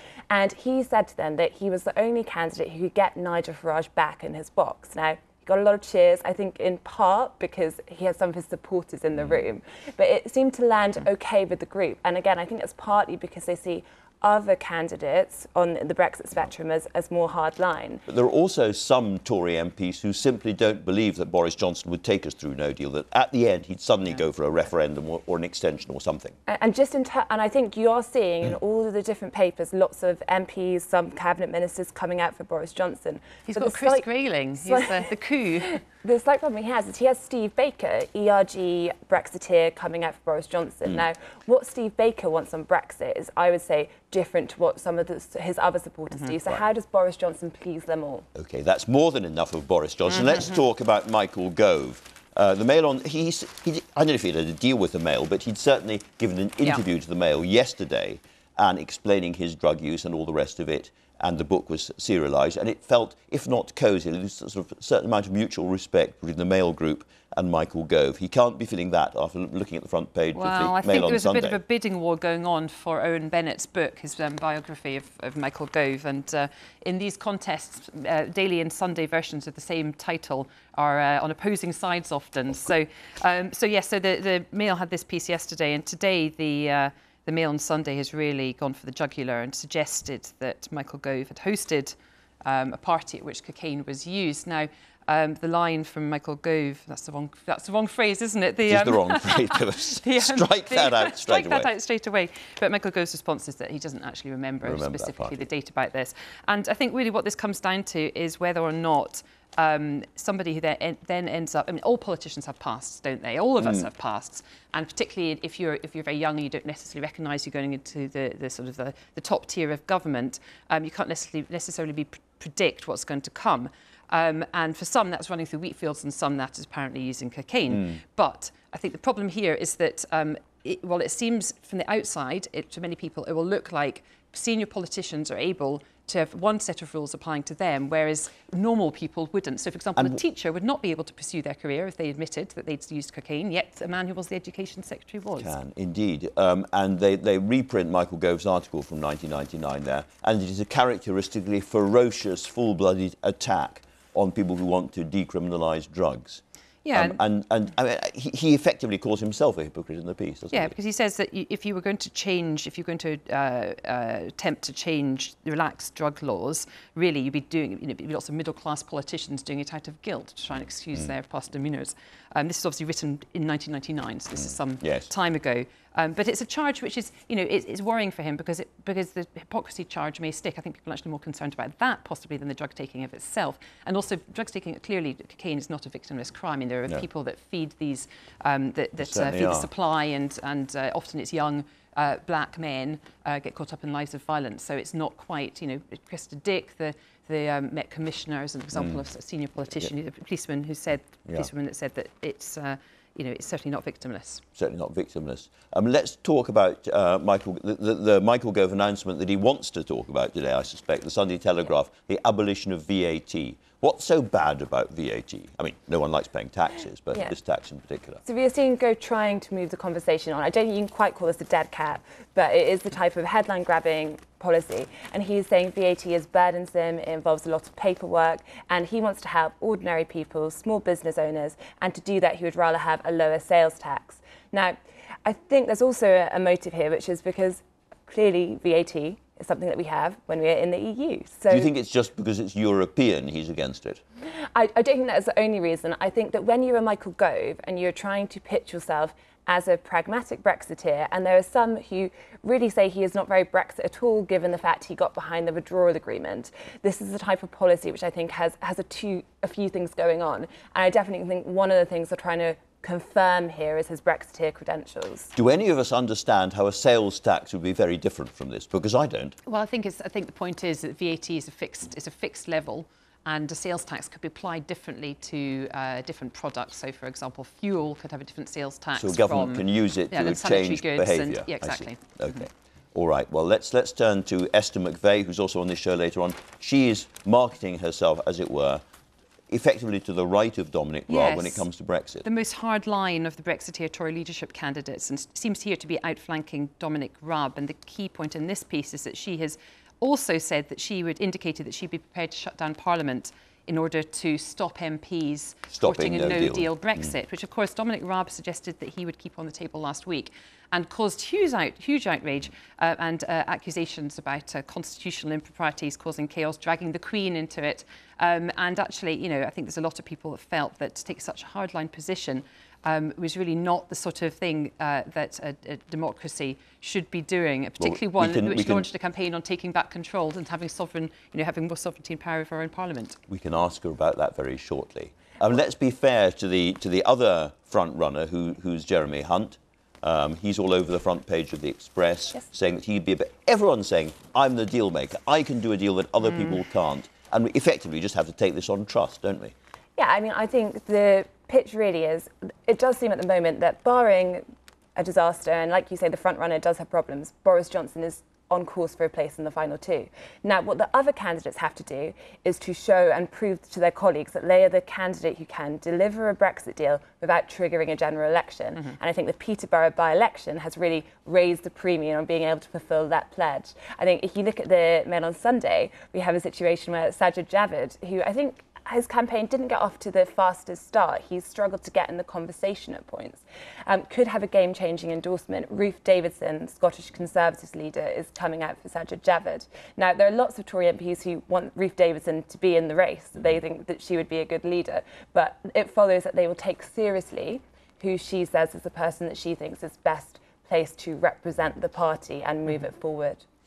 And he said to them that he was the only candidate who could get Nigel Farage back in his box. Now, got a lot of cheers, I think, in part because he had some of his supporters in the mm. room. But it seemed to land okay with the group. And again, I think it's partly because they see other candidates on the Brexit spectrum as, as more hardline. But there are also some Tory MPs who simply don't believe that Boris Johnson would take us through no deal, that at the end he'd suddenly yeah. go for a referendum or, or, an extension or something. And, and just in ter- and I think you're seeing in all of the different papers lots of MPs, some cabinet ministers coming out for Boris Johnson. He's but got Chris slight, Grayling, he's the, the coup. the slight problem he has is he has Steve Baker, ERG Brexiteer, coming out for Boris Johnson. Mm. Now, what Steve Baker wants on Brexit is, I would say, different to what some of the, his other supporters mm-hmm. do. So, right. how does Boris Johnson please them all? OK, that's more than enough of Boris Johnson. Mm-hmm. Let's talk about Michael Gove. Uh, the Mail on, he's, he, I don't know if he had a deal with the Mail, but he'd certainly given an interview yeah. to the Mail yesterday and explaining his drug use and all the rest of it. And the book was serialised, and it felt, if not cosy, at least sort of a certain amount of mutual respect between the Mail Group and Michael Gove. He can't be feeling that after looking at the front page well, of the I Mail think there was Sunday. a bit of a bidding war going on for Owen Bennett's book, his um, biography of, of, Michael Gove. And uh, in these contests, uh, daily and Sunday versions of the same title are uh, on opposing sides often. So, um, so yes, so the, the Mail had this piece yesterday, and today the uh, the Mail on Sunday has really gone for the jugular and suggested that Michael Gove had hosted um, a party at which cocaine was used. Now, um, the line from Michael Gove, that's the wrong, that's the wrong phrase, isn't it? The, um, the wrong phrase. the, strike the, that out straight strike away. that out straight away. But Michael Gove's response is that he doesn't actually remember, remember specifically the date about this. And I think really what this comes down to is whether or not um, somebody who then, then ends up. I mean, all politicians have pasts, don't they? All of us mm. have pasts, and particularly if you're if you're very young and you don't necessarily recognise you're going into the, the sort of the, the top tier of government, um, you can't necessarily necessarily be predict what's going to come. Um, and for some, that's running through wheat fields, and some that is apparently using cocaine. Mm. But I think the problem here is that, um, it, well, it seems from the outside, it, to many people, it will look like senior politicians are able to have one set of rules applying to them, whereas normal people wouldn't. So, for example, and a teacher would not be able to pursue their career if they admitted that they'd used cocaine, yet a man who was the education secretary was. Can, indeed. Um, and they, they reprint Michael Gove's article from 1999 there, and it is a characteristically ferocious, full blooded attack on people who want to decriminalise drugs. Yeah, um, and and I mean, he, he, effectively calls himself a hypocrite in the piece, yeah, he? because he says that if you were going to change, if you're going to uh, uh, attempt to change the relaxed drug laws, really you'd be doing, you know, be lots of middle class politicians doing it out of guilt to try and excuse mm. their past demeanours. Um, this is obviously written in 1999, so this mm. is some yes. time ago. Um, but it's a charge which is, you know, it's, it's worrying for him because it, because the hypocrisy charge may stick. I think people are actually more concerned about that possibly than the drug taking of itself. And also, drug taking clearly cocaine is not a victimless crime. I mean, there are no. people that feed these, um, that, that uh, feed are. the supply, and and uh, often it's young. Uh, black men uh, get caught up in lives of violence, so it's not quite, you know, Cressida Dick, the the um, Met Commissioner, as an example mm. of a senior politician, yeah. a policeman who said, yeah. policewoman that said that it's uh, you know, it's certainly not victimless. Certainly not victimless. Um, let's talk about uh, Michael, the, the, the, Michael Gove announcement that he wants to talk about today, I suspect, the Sunday Telegraph, the abolition of VAT. What's so bad about VAT? I mean, no one likes paying taxes, but yeah. this tax in particular. So we are seeing Gove trying to move the conversation on. I don't think you can quite call this a dead cat, but it is the type of headline grabbing policy. And he's saying VAT is burdensome, it involves a lot of paperwork, and he wants to help ordinary people, small business owners, and to do that, he would rather have a lower sales tax. Now, I think there's also a motive here, which is because clearly VAT something that we have when we're in the EU. So Do you think it's just because it's European he's against it? I, I don't think that's the only reason. I think that when you're a Michael Gove and you're trying to pitch yourself as a pragmatic Brexiteer, and there are some who really say he is not very Brexit at all, given the fact he got behind the withdrawal agreement. This is the type of policy which I think has has a, two, a few things going on, and I definitely think one of the things they're trying to confirm here is his Brexiteer credentials. Do any of us understand how a sales tax would be very different from this? Because I don't. Well, I think it's, I think the point is that VAT is a fixed is a fixed level. And a sales tax could be applied differently to uh, different products. So, for example, fuel could have a different sales tax. So, government from, can use it yeah, to change behaviour. Yeah, exactly. Okay. Mm-hmm. All right. Well, let's let's turn to Esther McVey, who's also on this show later on. She is marketing herself, as it were, effectively to the right of Dominic Raab yes. when it comes to Brexit. The most hard line of the Brexiteer Tory leadership candidates and seems here to be outflanking Dominic Raab. And the key point in this piece is that she has also said that she would indicated that she'd be prepared to shut down Parliament in order to stop MPs supporting a no, no deal, deal Brexit, mm. which of course Dominic Raab suggested that he would keep on the table last week and caused huge, out, huge outrage uh, and uh, accusations about uh, constitutional improprieties causing chaos, dragging the Queen into it. Um, and actually, you know, I think there's a lot of people that felt that to take such a hardline position um, was really not the sort of thing uh, that a, a, democracy should be doing, particularly well, one can, which launched can, a campaign on taking back control and having sovereign, you know, having more sovereignty and power over our own parliament. We can ask her about that very shortly. Um, let's be fair to the to the other front runner, who, who's Jeremy Hunt. Um, he's all over the front page of the Express, yes. saying that he'd be a bit. Everyone's saying, "I'm the deal maker. I can do a deal that other mm. people can't." And we effectively just have to take this on trust, don't we? Yeah, I mean, I think the pitch really is. It does seem at the moment that barring a disaster, and like you say, the front runner does have problems. Boris Johnson is on course for a place in the final two. Now, what the other candidates have to do is to show and prove to their colleagues that they are the candidate who can deliver a Brexit deal without triggering a general election. Mm-hmm. And I think the Peterborough by election has really raised the premium on being able to fulfil that pledge. I think if you look at the Mail on Sunday, we have a situation where Sajid Javid, who I think his campaign didn't get off to the fastest start. He's struggled to get in the conversation at points. Um, could have a game changing endorsement. Ruth Davidson, Scottish Conservatives leader, is coming out for Sajid Javid. Now, there are lots of Tory MPs who want Ruth Davidson to be in the race. They think that she would be a good leader. But it follows that they will take seriously who she says is the person that she thinks is best placed to represent the party and move it forward.